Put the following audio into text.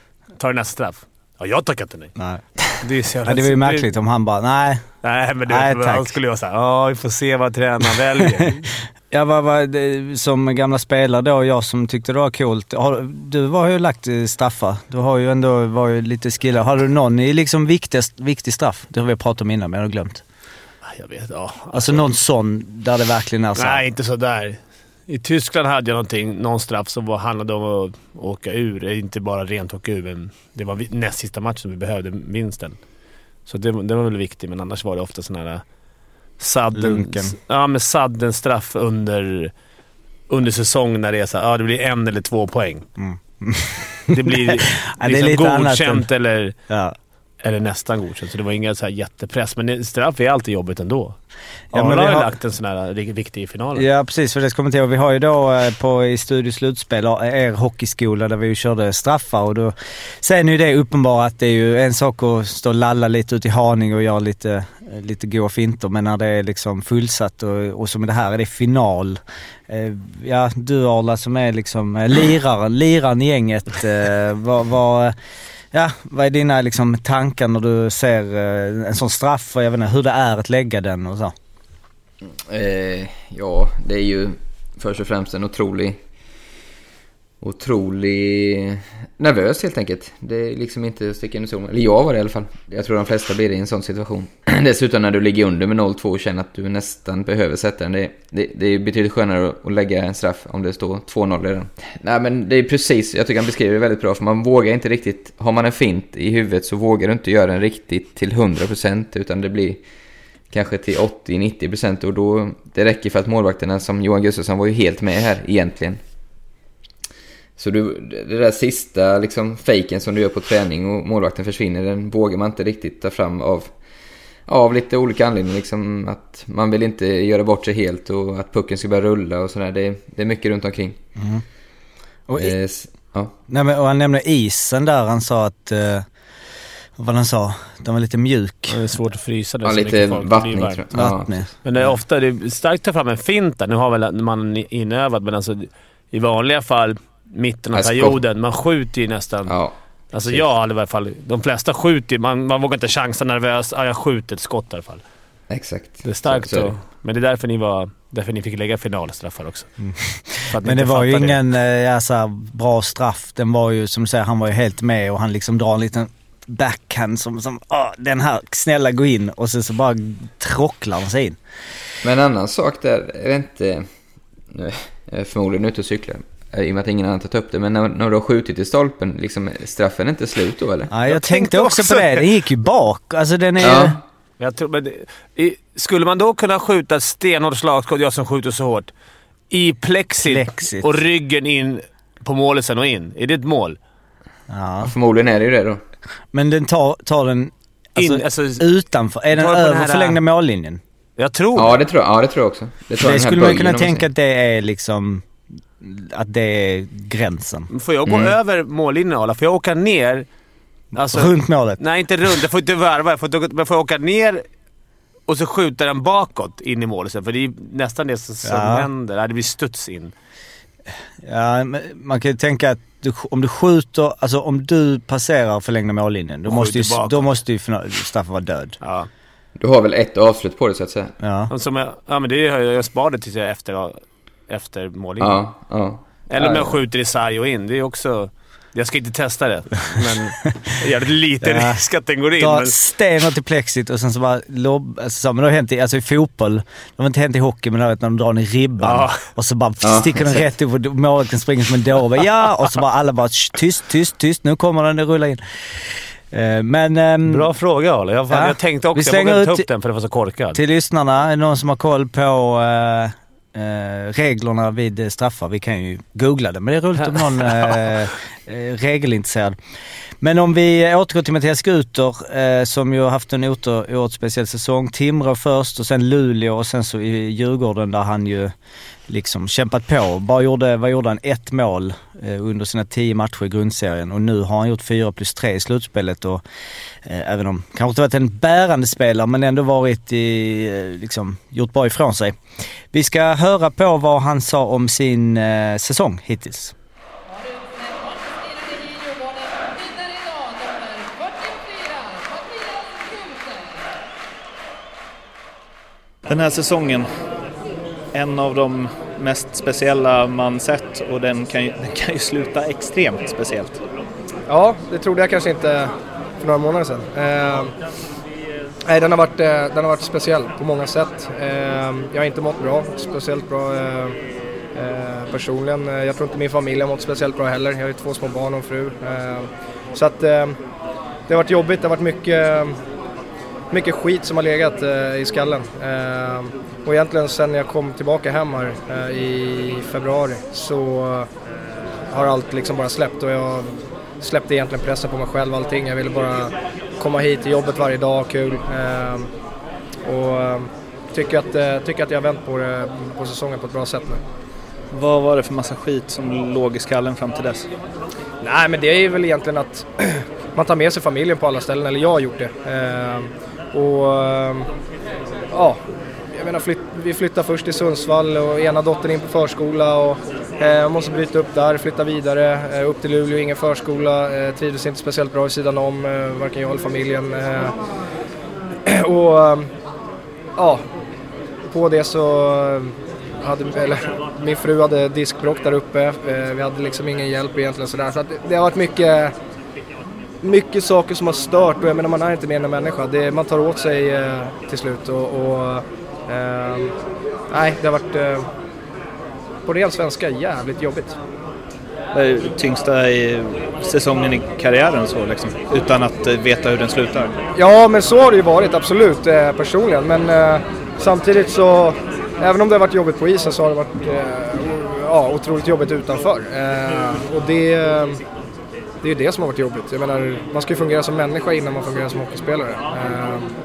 Tar du nästa straff? Ja, jag tackar inte nej. nej. Det, är så jävla- det var ju märkligt om han bara, nej. Nej, men det, Nej, han tack. skulle ju vara såhär, ja vi får se vad tränaren väljer. Jag var, var som gamla spelare då, jag som tyckte det var coolt. Har, du har ju lagt eh, straffar. Du har ju ändå varit lite skillad. Har du någon i liksom viktigast, viktig straff? Det har vi pratat om innan men jag har glömt. jag vet, ja. Alltså någon sån där det verkligen är så. Nej, inte sådär. I Tyskland hade jag någonting, någon straff som var, handlade om att åka ur. Inte bara rent åka ur, men det var näst sista matchen som vi behövde vinsten. Så det, det var väl viktigt, men annars var det ofta sådana här sudden, Lunken. ja, men sudden straff under, under säsong när det är så här, ja, det blir en eller två poäng. Mm. Det blir Ja, det är liksom lite annat godkänt eller, Ja. Eller nästan godkänt. Så det var inga så här jättepress. Men straff är alltid jobbigt ändå. Ja, Ja, men vi har ju lagt en sån här viktig i finalen. Ja precis, för det ska kommentera. Vi har ju då eh, på, i Studio Slutspel eh, er hockeyskola där vi ju körde straffar och då säger ni ju det uppenbara att det är ju en sak att stå och lalla lite ut i Haninge och göra lite, eh, lite goa finter men när det är liksom fullsatt och, och som det här är det final. Ja, du Arla som är liksom liraren, liraren i gänget. Vad, vad, ja, vad är dina liksom, tankar när du ser eh, en sån straff och jag vet inte hur det är att lägga den och så? Mm, eh, ja, det är ju först och främst en otrolig... Otrolig... Nervös helt enkelt. Det är liksom inte att sticka under solen. Eller jag var det i alla fall. Jag tror de flesta blir det i en sån situation. Dessutom när du ligger under med 0-2 och känner att du nästan behöver sätta den. Det, det, det är betydligt skönare att, lägga en straff om det står 2-0 redan. Nej men det är precis, jag tycker han beskriver det väldigt bra. För man vågar inte riktigt, har man en fint i huvudet så vågar du inte göra den riktigt till 100% utan det blir kanske till 80-90% och då, det räcker för att målvakterna som Johan Gustafsson var ju helt med här egentligen. Så du, det där sista liksom fejken som du gör på träning och målvakten försvinner, den vågar man inte riktigt ta fram av, av lite olika anledningar. Liksom att man vill inte göra bort sig helt och att pucken ska börja rulla och sådär. Det, det är mycket runt omkring. Mm. Och, i, Eh, ja. nej, men, och han nämnde isen där, han sa att, eh, vad han sa? Den var lite mjuk. Det är svårt att frysa den Ja, så lite vattnig jag. Ja. Vattnig. Men det är ofta det är starkt att ta fram en fint där. Nu har väl man inövad, men alltså i vanliga fall, mitten av skott. perioden, man skjuter ju nästan. Ja. Alltså jag hade i alla fall... De flesta skjuter ju. Man, man vågar inte chansa nervös. Ja, jag skjuter ett skott i alla fall. Exakt. Det är starkt Så-. Men det är därför ni, var, därför ni fick lägga finalstraffar också. Ni Men det var ju det. ingen eh, ja, så här, bra straff. Den var ju, som du säger, han var ju helt med och han liksom drar en liten backhand som, som "Åh, den här, snälla gå in. Och sen så bara trocklar han sig in. Men en annan sak där, är det inte... Nu är jag förmodligen ute och cyklar. Eh, I och med att ingen annan tagit upp det. Men när, när du har skjutit i stolpen, liksom, straffen är inte slut då eller? Ja, jag, tänkte, tänkte också på det. Den gick ju bak. Alltså den är Ja. Jag tror, men i, skulle man då kunna skjuta stenhårt slagskott, jag som skjuter så hårt, i plexit, Plexit. och ryggen in på målet sen och in? Är det ett mål? Ja. Förmodligen är det ju det då. Men den tar, tar den alltså, In, alltså, utanför. Är den den över här- förlängda mållinjen? jag tror Ja, det tror jag, ja, det tror jag också. Det, tror Det den skulle man kunna tänka att det är liksom... Att det är gränsen. Får jag gå Mm. över mållinjen Arla? Får jag åka ner? Alltså, Runt målet. Nej, inte runt. Jag får inte varva. Jag får, men får jag åka ner och så skjuta den bakåt in i målet sen? För det är nästan det som, Ja. händer. Det blir studs in. Ja, men man kan ju tänka att du, om du skjuter, alltså om du passerar förlängda mållinjen, då måste ju, då måste ju straffen vara död. Ja. Du har väl ett avslut på det så att säga? Ja. Som jag, ja, men det är, jag sparar det tills jag efter, efter mållinjen. Ja, ja. Eller om Ja, jag ja. skjuter i sarg och in. Det är också... Jag ska inte testa det, men jag gör det lite Ja. risk att den går in. Dra Men, stenhårt i plexit och sen så bara lobb... Alltså, så, men det har hänt i, alltså i fotboll, det har inte hänt i hockey, men det har hänt när de drar den i ribban. Ja. Och så bara Ja, sticker den rätt upp och målvakten springer som en dåre. Ja! Och så bara alla bara "Shh, tyst, tyst, tyst. Nu kommer den, det rullar in. Eh, Men... ehm, bra fråga Ale. Jag, Ja. jag tänkte Vi också, jag vågade inte ta ut upp den för det var så korkad. Till lyssnarna, är det någon som har koll på eh, reglerna vid eh, straffar? Vi kan ju googla det, men det är roligt om någon eh, eh, Eh, regelintresserad. Men om vi återgår till Mattias Guter eh, som ju har haft en oerhört oerhört speciell säsong. Timrå först och sen Luleå och sen så i Djurgården där han ju liksom kämpat på. Bara gjorde, vad gjorde han? Ett mål eh, under sina tio matcher i grundserien och nu har han gjort fyra plus tre i slutspelet och eh, även om kanske inte varit en bärande spelare men ändå varit i, eh, liksom, gjort bra ifrån sig. Vi ska höra på vad han sa om sin eh, säsong hittills. Den här säsongen, en av de mest speciella man sett och den kan ju, den kan ju sluta extremt speciellt. Ja, det trodde jag kanske inte för några månader sedan. Eh, nej, den har, varit, eh, den har varit speciell på många sätt. Eh, jag har inte mått bra, speciellt bra eh, eh personligen. Eh, jag tror inte min familj har mått speciellt bra heller. Jag har ju två små barn och en fru. Eh, så att eh, det har varit jobbigt. Det har varit mycket, mycket skit som har legat eh, i skallen. Eh, och egentligen sen jag kom tillbaka hem här eh, i februari så har allt liksom bara släppt och jag släppte egentligen pressen på mig själv allting. Jag ville bara komma hit till jobbet varje dag, kul. Och tycker att, tycker att jag har vänt på, det, på säsongen på ett bra sätt nu. Vad var det för massa skit som låg i skallen fram till dess? Nej men det är väl egentligen att man tar med sig familjen på alla ställen, eller jag har gjort det. Och ehm, ja, jag menar flytt, vi flyttade först till Sundsvall och ena dottern in på förskola och eh, måste bryta upp där, flytta vidare, eh, upp till Luleå, ingen förskola, eh, trivdes inte speciellt bra i sidan om, eh, varken jag eller familjen. Eh, och ehm, ja, på det så eh, hade, eller, min fru hade diskbråck där uppe. Eh, vi hade liksom ingen hjälp egentligen sådär. Så att det, det har varit mycket, mycket saker som har stört och jag menar man är inte mer än en människa. Det, man tar åt sig eh, till slut och, och eh, nej, det har varit eh, på ren svenska jävligt jobbigt. Är tyngsta i säsongen i karriären så liksom? Utan att eh, veta hur den slutar. Ja, men så har det ju varit absolut eh, personligen. Men eh, samtidigt så, även om det har varit jobbigt på isen så har det varit ja, otroligt jobbigt utanför. Och det, det är ju det som har varit jobbigt. Jag menar, man ska ju fungera som människa innan man fungerar som hockeyspelare. Eh,